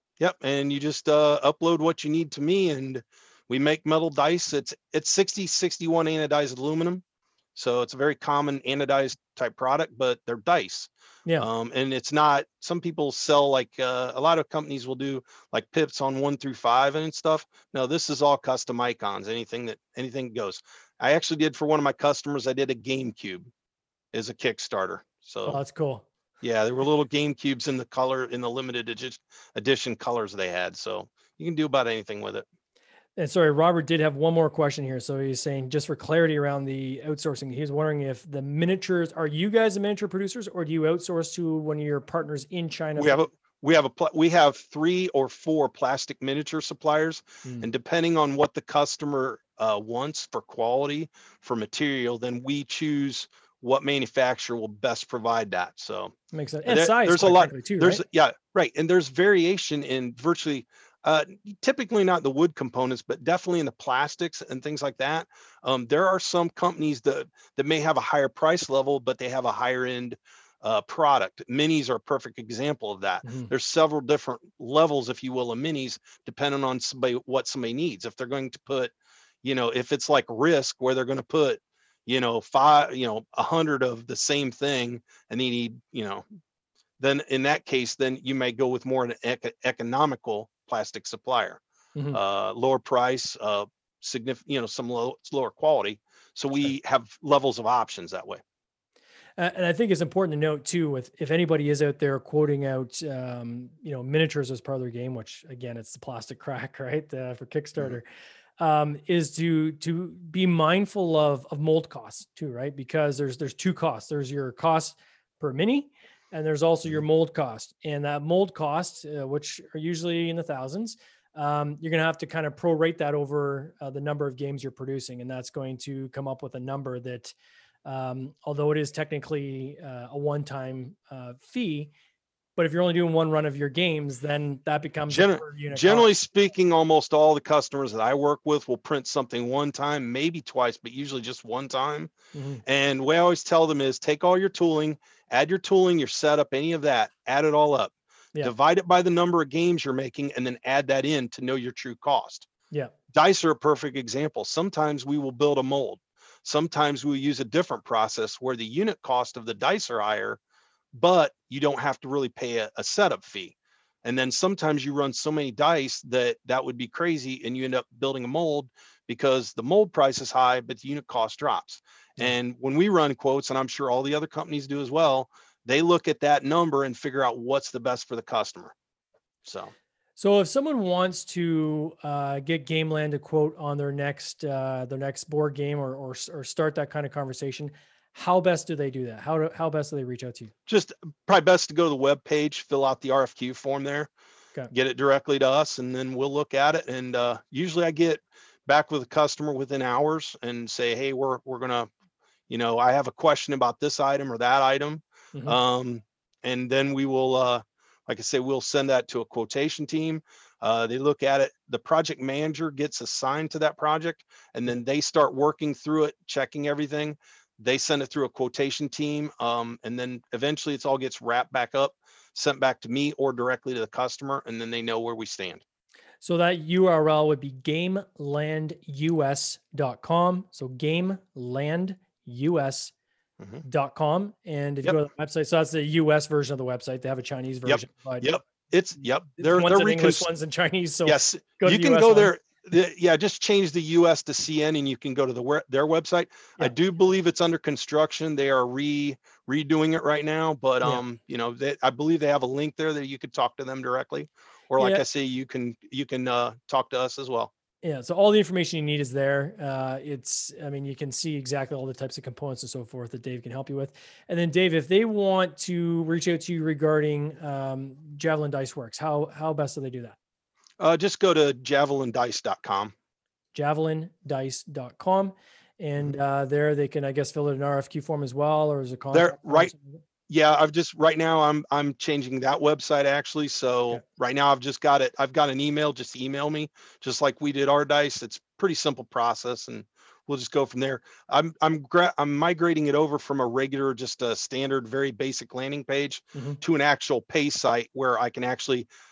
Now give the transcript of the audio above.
yep and you just uh upload what you need to me and we make metal dice. It's it's 60 61 anodized aluminum so it's a very common anodized type product but they're dice yeah, um and it's not some people sell like uh, a lot of companies will do like pips on one through five and stuff. No this is all custom icons anything that anything goes. I actually did for one of my customers i did a gamecube as a kickstarter so oh, that's cool. yeah there were little game cubes in the color in the limited edition colors they had so you can do about anything with it And sorry, Robert did have one more question here. So he's saying, just for clarity around the outsourcing, he's wondering if the miniatures are you guys the miniature producers, or do you outsource to one of your partners in China? we have a we have a we have three or four plastic miniature suppliers Hmm. and depending on what the customer uh, wants for quality for material then we choose what manufacturer will best provide that. So Makes sense. And there- size, there's a lot- too, there's right? yeah right and there's variation in virtually uh typically not the wood components but definitely in the plastics and things like that. Um there are some companies that that may have a higher price level but they have a higher end uh product. Minis are a perfect example of that. Mhm. there's several different levels if you will of minis depending on somebody what somebody needs. If they're going to put you know if it's like risk where they're going to put you know five you know a hundred of the same thing and they need you know then in that case, then you may go with more an ec- economical plastic supplier, Mhm. uh, lower price, uh, significant, you know, some low, lower quality. So we have levels of options that way. Uh, and I think it's important to note too, with if anybody is out there quoting out, um, you know, miniatures as part of their game, which again, it's the plastic crack, right, uh, for Kickstarter, um, is to to be mindful of of mold costs too, right? Because there's there's two costs. There's your cost per mini, and there's also your mold cost. And that mold cost, uh, which are usually in the thousands, um, you're going to have to kind of prorate that over uh, the number of games you're producing, and that's going to come up with a number that um, although it is technically uh, a one-time uh, fee. But if you're only doing one run of your games, then that becomes a Gener- per cost. Generally speaking, almost all the customers that I work with will print something one time, maybe twice, but usually just one time. Mhm. And what I always tell them is take all your tooling, add your tooling, your setup, any of that, add it all up. Yeah. Divide it by the number of games you're making and then add that in to know your true cost. Yeah. Dice are a perfect example. Sometimes we will build a mold. Sometimes we use a different process where the unit cost of the dice are higher, but you don't have to really pay a, a setup fee. And then sometimes you run so many dice that that would be crazy and you end up building a mold because the mold price is high, but the unit cost drops. And when we run quotes, and I'm sure all the other companies do as well, they look at that number and figure out what's the best for the customer. So So if someone wants to uh, get Gameland to quote on their next uh, their next board game or, or or start that kind of conversation, how best do they do that? How do, how best do they reach out to you? just probably best to go to the web page, fill out the RFQ form there, Okay. get it directly to us, and then we'll look at it. And uh, usually I get back with a customer within hours and say, hey, we're we're gonna, you know, I have a question about this item or that item. Mhm. Um, and then we will, uh, like I say, we'll send that to a quotation team. Uh, they look at it. The project manager gets assigned to that project, and then they start working through it, checking everything. They send it through a quotation team, um, and then eventually it's all gets wrapped back up, sent back to me or directly to the customer, and then they know where we stand. So that URL would be gamelandus.com. So gamelandus.com. And if Yep. you go to the website, so that's the US version of the website. They have a Chinese Yep. version. but Yep. It's yep. the They're ones they're in English, ones in Chinese. So yes, you can US go one. there. The- yeah, just change the US to CN and you can go to the their website. I do believe it's under construction. They are re redoing it right now, but Yeah. um, you know, they, I believe they have a link there that you could talk to them directly. Or like Yeah. I say, you can you can uh talk to us as well. Yeah, so all the information you need is there. Uh, it's, I mean, you can see exactly all the types of components and so forth that Dave can help you with. And then, Dave, if they want to reach out to you regarding um, Javelin Dice Works, how how best do they do that? Uh just go to javelindice.com. javelindice.com. And uh, there they can, I guess, fill out an RFQ form as well, or is it There- right. something like that? Yeah, I've just right now I'm I'm changing that website actually. So Okay. right now I've just got it. I've got an email. Just email me, just like we did our dice. It's pretty simple process, and we'll just go from there. I'm I'm gra- I'm migrating it over from a regular, just a standard, very basic landing page Mhm. to an actual pay site where I can actually